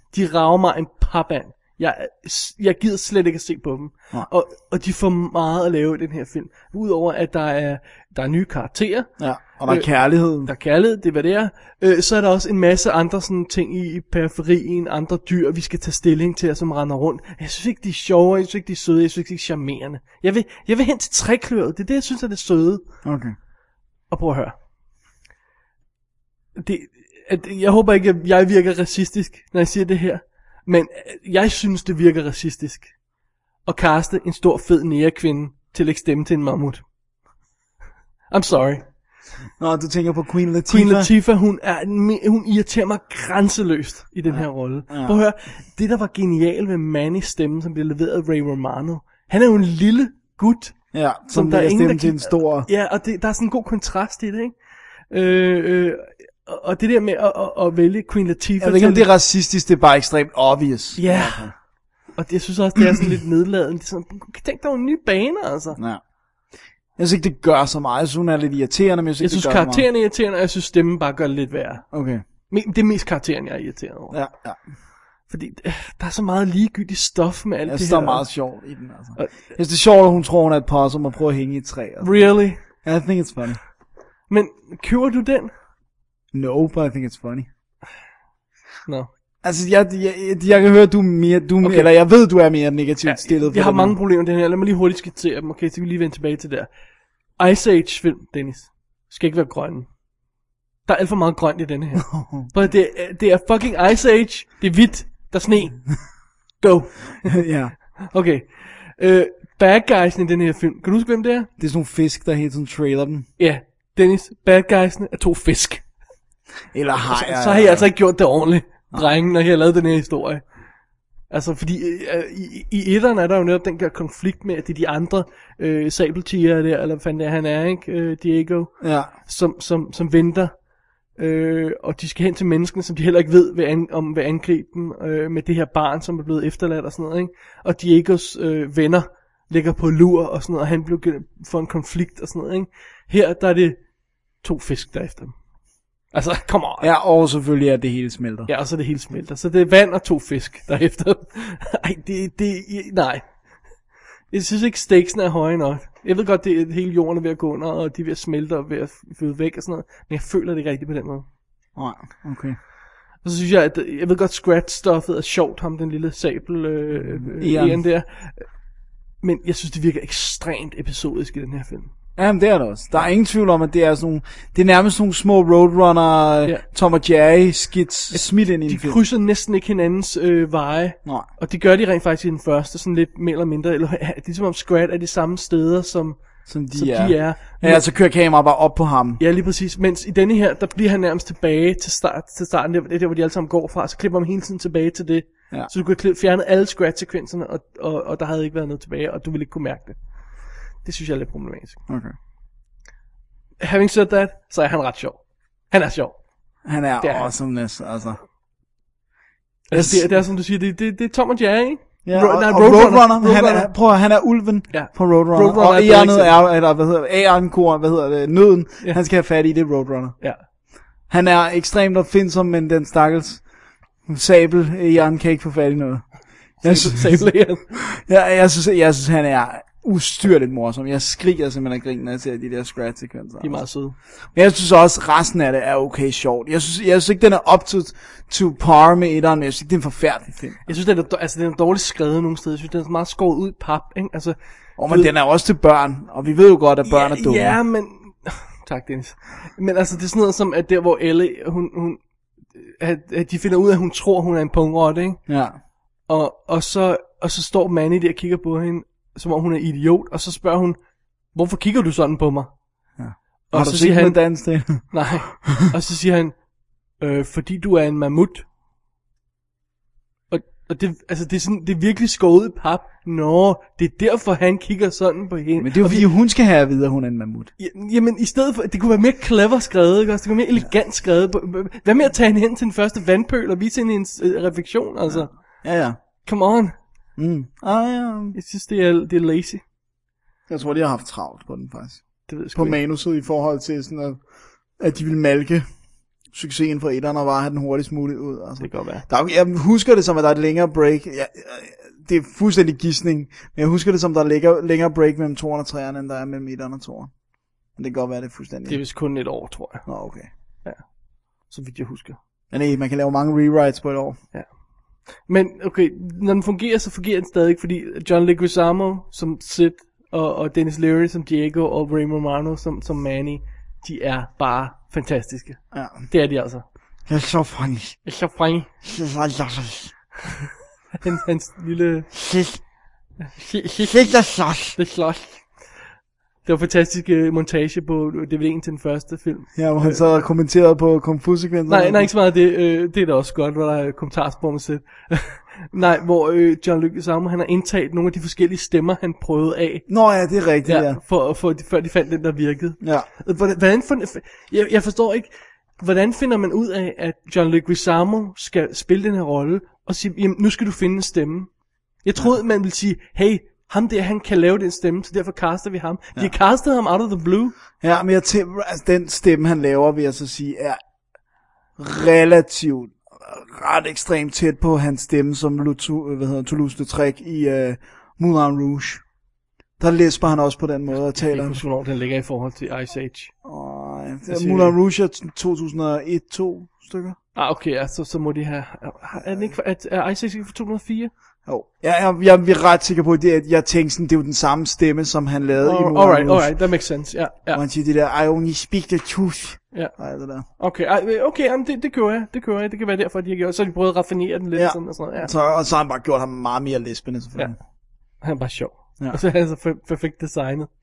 De rager mig en papand. Jeg, jeg gider slet ikke at se på dem. Nej. Og, og de får meget at lave i den her film. Udover at der er, der er nye karakterer, ja. Og der er Øh, kærlighed. der er kærlighed, det er hvad det er. Øh, så er der også en masse andre sådan ting i periferien, andre dyr, vi skal tage stilling til, og som render rundt. Jeg synes ikke, de er sjove, jeg synes ikke, de er søde, jeg synes ikke, de er charmerende. Jeg vil, jeg vil hen til trækløret, det er det, jeg synes er det søde. Okay. Og prøv at høre. Det, at, jeg håber ikke, at jeg virker racistisk, når jeg siger det her. Men øh, jeg synes, det virker racistisk. At kaste en stor, fed nærekvinde til at lægge stemme til en mammut. I'm sorry. Nå, du tænker på Queen Latifah. Queen Latifah, hun, er, en me- hun irriterer mig grænseløst i den her rolle. Ja. Prøv at høre, det der var genialt ved Manny stemme, som blev leveret af Ray Romano. Han er jo en lille gut, Ja, som, som der er ingen, stemme der til en gider- stor... Altså, Ja, og det, der er sådan en god kontrast i det, ikke? Øh, øh, og- og det der med at, at, at vælge Queen Latifah... Jeg ved ikke, om til- det er racistisk, det er bare ekstremt obvious. Ja, og det, jeg synes også, det er sådan lidt nedladende. Det er sådan, tænk dig nogle nye baner, altså. ja. Jeg synes ikke, det gør så meget. Jeg synes, hun er lidt irriterende, men jeg synes, Jeg ikke, synes, det gør så meget. karakteren er irriterende, og jeg synes, stemmen bare gør det lidt værre. Okay. Men Det er mest karakteren, jeg er irriteret over. Ja. Ja, ja. Fordi øh, der er så meget ligegyldigt stof med alt Jeg det synes, her. der er meget sjovt i den, altså. Jeg synes, det er sjovt, at hun tror, hun er et possum og prøver at hænge i et træ. Altså. Really? I think it's funny. Men køber du den? No, but I think it's funny. Nå. Altså, jeg, jeg, jeg, jeg kan høre, at du er mere, du, okay. eller jeg ved, du er mere negativt ja, stillet. Jeg har den mange her. problemer med den her. Lad mig lige hurtigt skitsere dem. Okay, så vi lige vende tilbage til der. Ice Age film, Dennis, skal ikke være grønne. Der er alt for meget grønt i den her. For det, er- det er fucking Ice Age. Det er hvidt. Der er sne. Go. ja, Okay. Øh, bad guysene i den her film. Kan du huske, hvem det er? det er sådan nogle fisk, der hele tiden trailer dem. Ja. Dennis, bad guysene er to fisk. Eller har Så, så har jeg altså ikke gjort det ordentligt, drengen, når jeg har lavet den her historie. Altså, fordi øh, i, i etteren er der jo netop den der konflikt med, at det er de andre øh, sabeltiger der, eller hvad fanden det er, han er, ikke? Øh, Diego, Ja, som, som, som venter. Øh, og de skal hen til menneskene, som de heller ikke ved, vil an, om vil angribe dem, øh, med det her barn, som er blevet efterladt og sådan noget, ikke? Og Diegos øh, venner ligger på lur og sådan noget, og han blev, får en konflikt og sådan noget, ikke? Her, der er det to fisk, der er efter dem. Altså, come on. ja, og selvfølgelig er det hele smelter. Ja, og så er det hele smelter. Så det er vand og to fisk derefter. Ej, det, det, nej. Jeg synes ikke, stakesen er høje nok. Jeg ved godt, det er, hele jorden er ved at gå under, og de er ved at smelte og ved at flyde væk og sådan noget. Men jeg føler det ikke rigtigt på den måde. Nej, okay. Og så synes jeg, at jeg ved godt, Scratch-stoffet er sjovt, ham den lille sabel øh, øh, Egon. Egon der. Men jeg synes, det virker ekstremt episodisk i den her film. Jamen, det er det også. Der er ingen tvivl om, at det er sådan nogle, det er nærmest nogle små Roadrunner, Ja. ja. Tom og Jerry skits smidt ind i en De film. krydser næsten ikke hinandens øh, veje. Nej. Og det gør de rent faktisk i den første, sådan lidt mere eller mindre. Eller, det er som om Scrat er de samme steder, som, Som de som er. de er. Men- Ja, så kører kameraet bare op på ham. Ja, lige præcis. Mens i denne her, der bliver han nærmest tilbage til, start, til starten, der, der, hvor de alle sammen går fra, så klipper man hele tiden tilbage til det. Ja. Så du kunne have kli- fjernet alle scratch-sekvenserne, og, og, og der havde ikke været noget tilbage, og du ville ikke kunne mærke det. Det synes jeg er lidt problematisk. Okay. Having said that, så er han ret sjov. Han er sjov. Han er, Det er er han. awesomeness, altså. Altså, det, er- det er som du siger, det, det, det er Tom og Jerry, ikke? Ja, Ro- og, nej, og Roadrunner, Roadrunner, han Roadrunner. er, prøv at, han er ulven Ja. ja. på Roadrunner. Roadrunner er og bedre Egernet eksempel. er, eller hvad hedder Ærenkor, hvad hedder det, nøden, ja. han skal have fat i, det er Roadrunner. Ja. Han er ekstremt opfindsom, men den stakkels sabel, Æren kan ikke få fat i noget. Jeg synes, Sabler. jeg, jeg, synes, jeg synes, han er ustyrligt morsom. Jeg skriger simpelthen af grin, når jeg ser de der scratch-sekvenser. De er meget søde. Men jeg synes også, resten af det er okay sjovt. Jeg synes, jeg synes ikke, den er up to, to par med etteren, men jeg synes ikke, det er en forfærdelig film. Jeg synes, den er, dår- altså, den er dårligt skrevet nogle steder. Jeg synes, den er så meget skåret ud i pap, ikke? Altså, Og men den er også til børn, og vi ved jo godt, at børn er dumme. Ja, ja, men... Tak, Dennis. Men altså, det er sådan noget som, at der, hvor Elle, hun... hun at, at de finder ud af, at hun tror, hun er en pungrotte, ikke? ja. Og, og, så, og så står Manny der og kigger på hende, som om hun er idiot, og så spørger hun, hvorfor kigger du sådan på mig? Og Og Har så du siger set han, han... dans det? nej. og så siger han, øh, fordi du er en mammut. Og, og det, altså, det, er sådan, det er virkelig skåret i pap. Nå, det er derfor, han kigger sådan på hende. Men det er jo fordi, hun skal have at vide, at hun er en mammut. Ja, Jamen, i stedet for, det kunne være mere clever skrevet, ikke også? Det kunne være mere elegant skrevet. Hvad med at tage hende hen til den første vandpøl og vise hende hendes øh, refleksion, altså? Ja, ja. Come on. Mm. Ah, ja. Jeg synes, det er, det er lazy. Jeg tror, de har haft travlt på den faktisk. Det ved jeg sgu På ikke. manuset i forhold til sådan, at, at de ville malke succesen fra etteren og bare have den hurtigst muligt ud. Altså. Det kan godt være. Der, er- jeg husker det som, at der er et længere break. Jeg, jeg- det er fuldstændig gissning, men jeg husker det som, der er længere, længere break mellem 2'eren og 3'eren, end der er mellem 1'eren og 2'eren. Men det kan godt være, det er fuldstændig... Det er vist kun et år, tror jeg, Nå, okay. så vidt jeg husker. Men nej, man kan lave mange rewrites på et år. Men okay, når den fungerer, så fungerer den stadig, fordi John Leguizamo som Sid, og, og Dennis Leary som Diego, og Ray Romano som, som Manny, de er bare fantastiske. Ja. Det er de altså. Det er så funny. Jeg er så fræng. Det er så funny. Hans, hans lille... Lidt af slås. Det slås. Det var en fantastisk øh, montage på DVD'en til den første film. Ja, hvor han sad og kommenterede på Kung Fu sekvensen. Nej, nej, ikke så meget af det. Øh, det er da også godt, hvor der er kommentarspor med sæt. nej, hvor øh, John Leguizamo, han har indtaget nogle af de forskellige stemmer, han prøvede af. Nå ja, det er rigtigt, ja. For, for, de, før de fandt den, der virkede. Ja, Hvordan, hvordan for, jeg, jeg forstår ikke, hvordan finder man ud af, at John Leguizamo skal spille den her rolle, og sige, jamen, nu skal du finde en stemme. Jeg troede, man ville sige, hey, ham der, han kan lave den stemme, så derfor caster vi ham. De har castet ham out of the blue. ja. men jeg tænker, altså, den stemme, han laver, vil jeg så sige, er relativt ret ekstremt tæt på hans stemme som Lutu, øh, hvad hedder, Toulouse Lautrec i uh, Moulin Rouge. Der læsper han også på den måde og Jeg taler. kan huske, hvornår den ligger i forhold til Ice Age. Åh, det Jeg er siger Moulin Rouge er 2001-2 stykker. Ah, okay, ja, så, så må de have... er- Er, den ikke, fra- er, er Ice Age ikke fra 204? Jo. Jeg, jeg, jeg er ret sikker på, at det, at jeg tænkte sådan, det er jo den samme stemme, som han lavede i All, Moulin alright, Rouge. alright, that makes sense. Ja, ja, Hvor han siger det der, I only speak the truth. ja. Ej, det der. Okay, ej, okay jamen, det, det kører jeg, det kører jeg. Det kan være derfor, de har gjort. Så har de prøvet at raffinere den lidt, Ja. sådan og sådan noget. Ja. Så, og så har han bare gjort ham meget mere lesbende, selvfølgelig. Han er bare sjov. Ja. Ja. Og så er han så per- perfekt designet.